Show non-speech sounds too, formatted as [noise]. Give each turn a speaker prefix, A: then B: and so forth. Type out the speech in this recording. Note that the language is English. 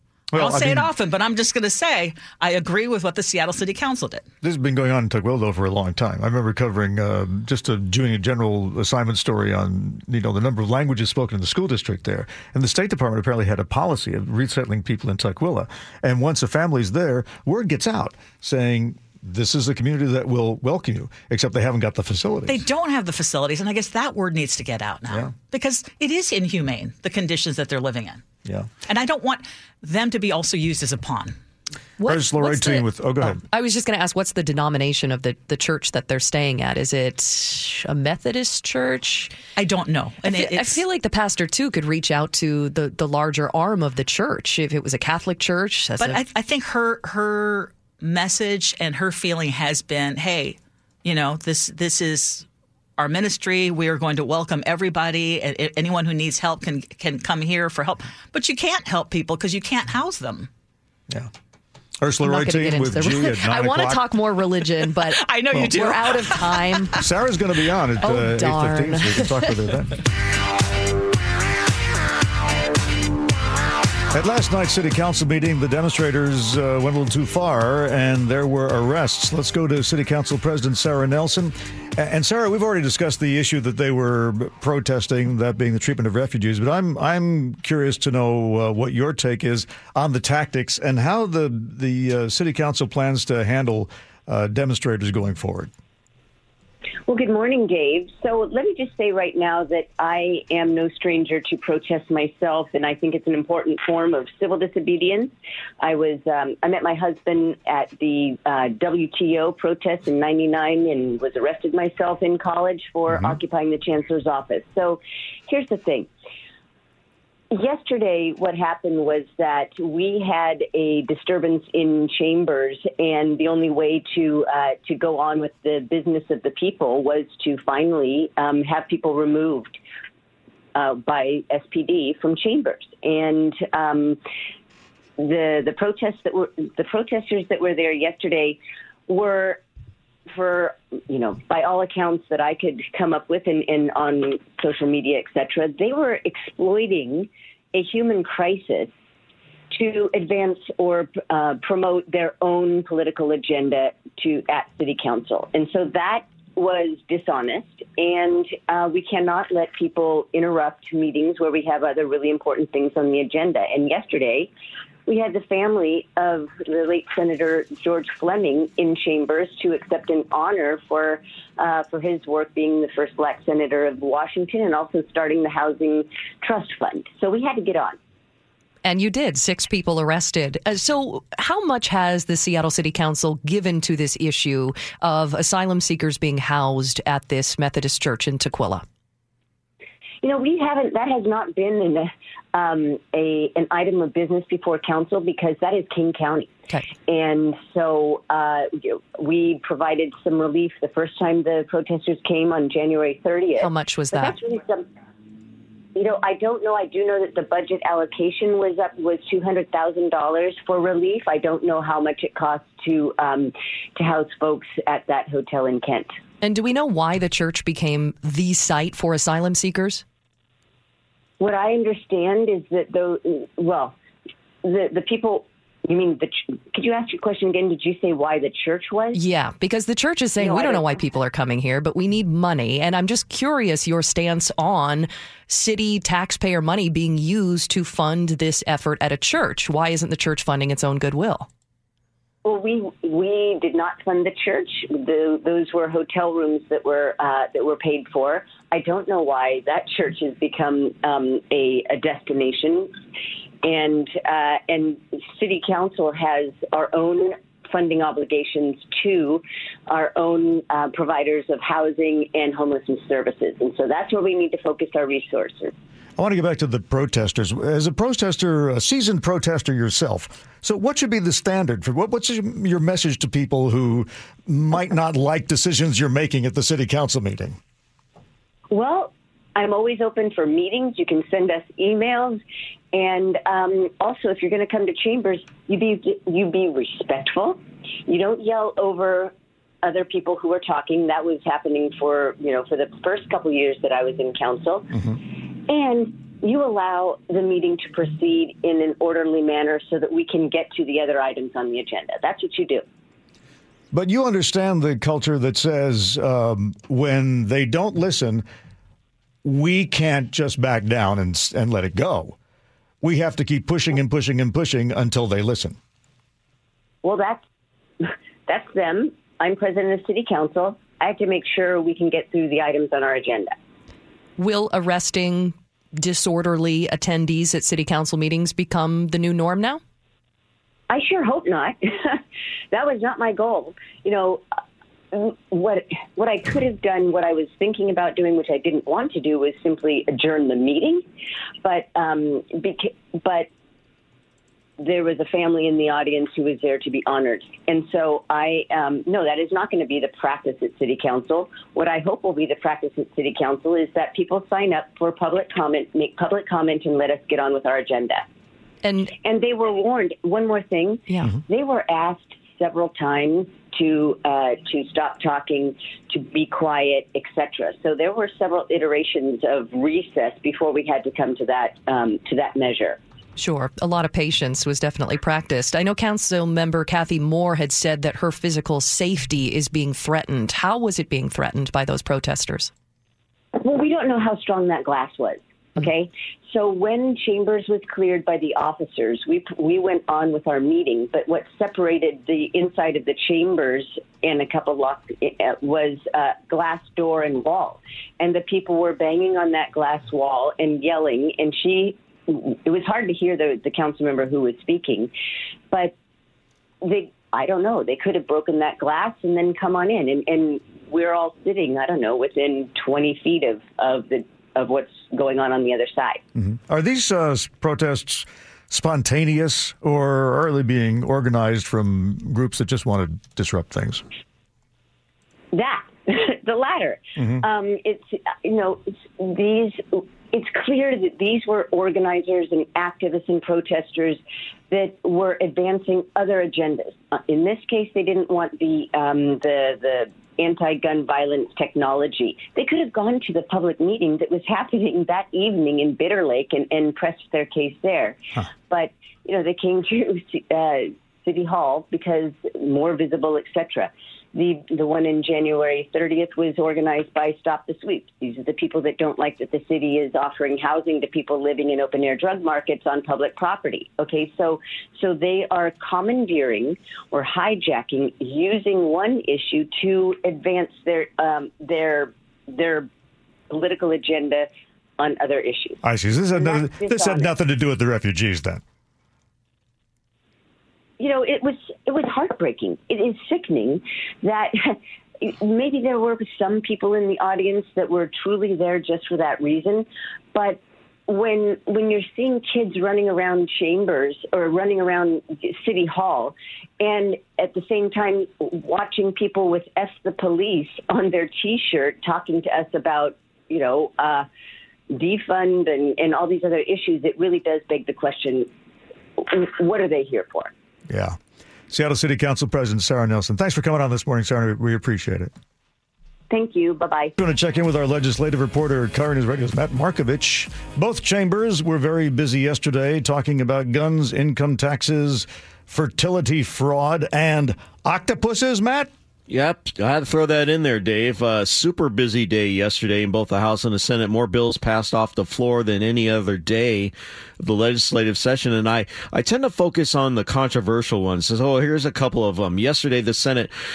A: Well,
B: I'll
A: I
B: say
A: mean-
B: it often, but I'm just going to say I agree with what the Seattle City Council did.
A: This has been going on in Tukwila for a long time. I remember covering uh, just a, doing a general assignment story on you know the number of languages spoken in the school district there, and the State Department apparently had a policy of resettling people in Tukwila. And once a family's there, word gets out saying this is a community that will welcome you, except they haven't got the facilities.
B: They don't have the facilities, and I guess that word needs to get out now
A: Yeah.
B: because it is inhumane the conditions that they're living in,
A: yeah.
B: and I don't want them to be also used as a pawn.
C: What-
A: Where's Lorraine
C: what's the-
A: with? Oh, go oh, ahead.
C: I was just going to ask, what's the denomination of the, the church that they're staying at? Is it a Methodist church?
B: I don't know.
C: I
B: And
C: feel,
B: it-
C: I feel like the pastor too could reach out to the, the larger arm of the church if it was a Catholic church. that's
B: But
C: a-
B: I, I think her her message and her feeling has been, hey, you know, this this is our ministry. We are going to welcome everybody. Anyone who needs help can can come here for help. But you can't help people because you can't house them.
A: Yeah. Ursula
C: I'm
A: Roy team with
C: into
A: G at [laughs] 9
C: I want to talk more religion, but [laughs]
B: I know you do.
C: We're out of time. [laughs]
A: Sara's going to be on at
C: Oh,
A: uh,
C: darn.
A: 8.15, so we can talk with her then. At last night's city council meeting, the demonstrators uh, went a little too far and there were arrests. Let's go to city council president Sara Nelson. And Sara, we've already discussed the issue that they were protesting, that being the treatment of refugees, but I'm I'm curious to know uh, what your take is on the tactics and how the the uh, city council plans to handle uh, demonstrators going forward.
D: Well, good morning, Dave. So let me just say right now that I am no stranger to protest myself, and I think it's an important form of civil disobedience. I was um, I met my husband at the uh, WTO protest in '99 and was arrested myself in college for occupying the chancellor's office. So here's the thing. Yesterday, what happened was that we had a disturbance in chambers, and the only way to uh, to go on with the business of the people was to finally um, have people removed uh, by SPD from chambers. And um, the the protests that were the protesters that were there yesterday were for you know by all accounts that I could come up with in, in on social media etc they were exploiting a human crisis to advance or uh, promote their own political agenda to at city council. And so that was dishonest. And uh, we cannot let people interrupt meetings where we have other really important things on the agenda. And yesterday we had the family of the late Senator George Fleming in chambers to accept an honor for uh, for his work being the first black senator of Washington and also starting the Housing Trust Fund. So we had to get on.
C: And you did. Six people arrested. Uh, so, how much has the Seattle City Council given to this issue of asylum seekers being housed at this Methodist church in Tukwila?
D: You know, we haven't. That has not been in a, um, a an item of business before council because that is King County.
C: Okay.
D: And so uh, we provided some relief the first time the protesters came on January 30th.
C: How much was
D: But
C: that?
D: Really some. You know, I don't know. I do know that the budget allocation was up was two hundred thousand dollars for relief. I don't know how much it costs to um, to house folks at that hotel in Kent.
C: And do we know why the church became the site for asylum seekers?
D: What I understand is that the well, the the people. You mean the? Could you ask your question again? Did you say why the church was?
C: Yeah, because the church is saying
D: No,
C: we don't know why people are coming here, but we need money. And I'm just curious your stance on city taxpayer money being used to fund this effort at a church. Why isn't the church funding its own goodwill?
D: Well, we we did not fund the church. The, those were hotel rooms that were uh, that were paid for. I don't know why that church has become um, a, a destination, and uh, and city council has our own funding obligations to our own uh, providers of housing and homelessness services, and so that's where we need to focus our resources.
A: I want to get back to the protesters. As a protester, a seasoned protester yourself, so what should be the standard for what, what's your message to people who might not like decisions you're making at the city council meeting?
D: Well, I'm always open for meetings. You can send us emails, and um, also if you're going to come to chambers, you be you be respectful. You don't yell over other people who are talking. That was happening for you know for the first couple years that I was in council. Mm-hmm and you allow the meeting to proceed in an orderly manner so that we can get to the other items on the agenda. That's what you do.
A: But you understand the culture that says um, when they don't listen, we can't just back down and, and let it go. We have to keep pushing and pushing and pushing until they listen.
D: Well, that's [laughs] that's them. I'm president of the city council. I have to make sure we can get through the items on our agenda.
C: Will arresting disorderly attendees at city council meetings become the new norm now?
D: I sure hope not. [laughs] that was not my goal. You know, what what I could have done, what I was thinking about doing, which I didn't want to do, was simply adjourn the meeting. But um, beca- but there was a family in the audience who was there to be honored. And so I, um, no, that is not going to be the practice at City Council. What I hope will be the practice at City Council is that people sign up for public comment, make public comment, and let us get on with our agenda.
C: And
D: and they were warned. One more thing.
C: Yeah. Mm-hmm.
D: They were asked several times to uh, to stop talking, to be quiet, etc. So there were several iterations of recess before we had to come to that um, to that measure.
C: Sure. A lot of patience was definitely practiced. I know Council member Cathy Moore had said that her physical safety is being threatened. How was it being threatened by those protesters?
D: Well, we don't know how strong that glass was. Okay, so when Chambers was cleared by the officers, we we went on with our meeting. But what separated the inside of the chambers and a couple locks uh, was uh, glass door and wall, and the people were banging on that glass wall and yelling. And she it was hard to hear the the council member who was speaking, but they I don't know they could have broken that glass and then come on in and and we're all sitting I don't know within 20 feet of of the of what's going on on the other side.
A: Mm-hmm. Are these uh, protests? Spontaneous, or are they being organized from groups that just want to disrupt things?
D: That [laughs] the latter. Mm-hmm. Um, it's you know it's, these it's clear that these were organizers and activists and protesters that were advancing other agendas. Uh, in this case, they didn't want the um, the the anti-gun violence technology. They could have gone to the public meeting that was happening that evening in Bitter Lake and, and pressed their case there. Huh. But you know, they came [laughs] to uh, City Hall because more visible, etc. The the one in January 30th was organized by Stop the Sweeps. These are the people that don't like that the city is offering housing to people living in open air drug markets on public property. Okay, so so they are commandeering or hijacking using one issue to advance their um, their their political agenda on other issues.
A: I see. This had, nothing, this had nothing to do with the refugees then
D: you know, it was it was heartbreaking. It is sickening that [laughs] maybe there were some people in the audience that were truly there just for that reason, but when when you're seeing kids running around chambers or running around city hall and at the same time watching people with s the police on their t-shirt talking to us about you know uh defund and and all these other issues it really does beg the question what are they here for
A: yeah. Seattle City Council President Sara Nelson. Thanks for coming on this morning, Sara. We appreciate it.
D: Thank you. Bye bye.
A: Going to check in with our legislative reporter, KIRO News Radio's Matt Markovich. Both chambers were very busy yesterday talking about guns, income taxes, fertility fraud, and octopuses, Matt?
E: Yep, I had to throw that in there, Dave. Uh, super busy day yesterday in both the House and the Senate. More bills passed off the floor than any other day of the legislative session, and I, I tend to focus on the controversial ones. So, oh, here's a couple of them. Yesterday, the Senate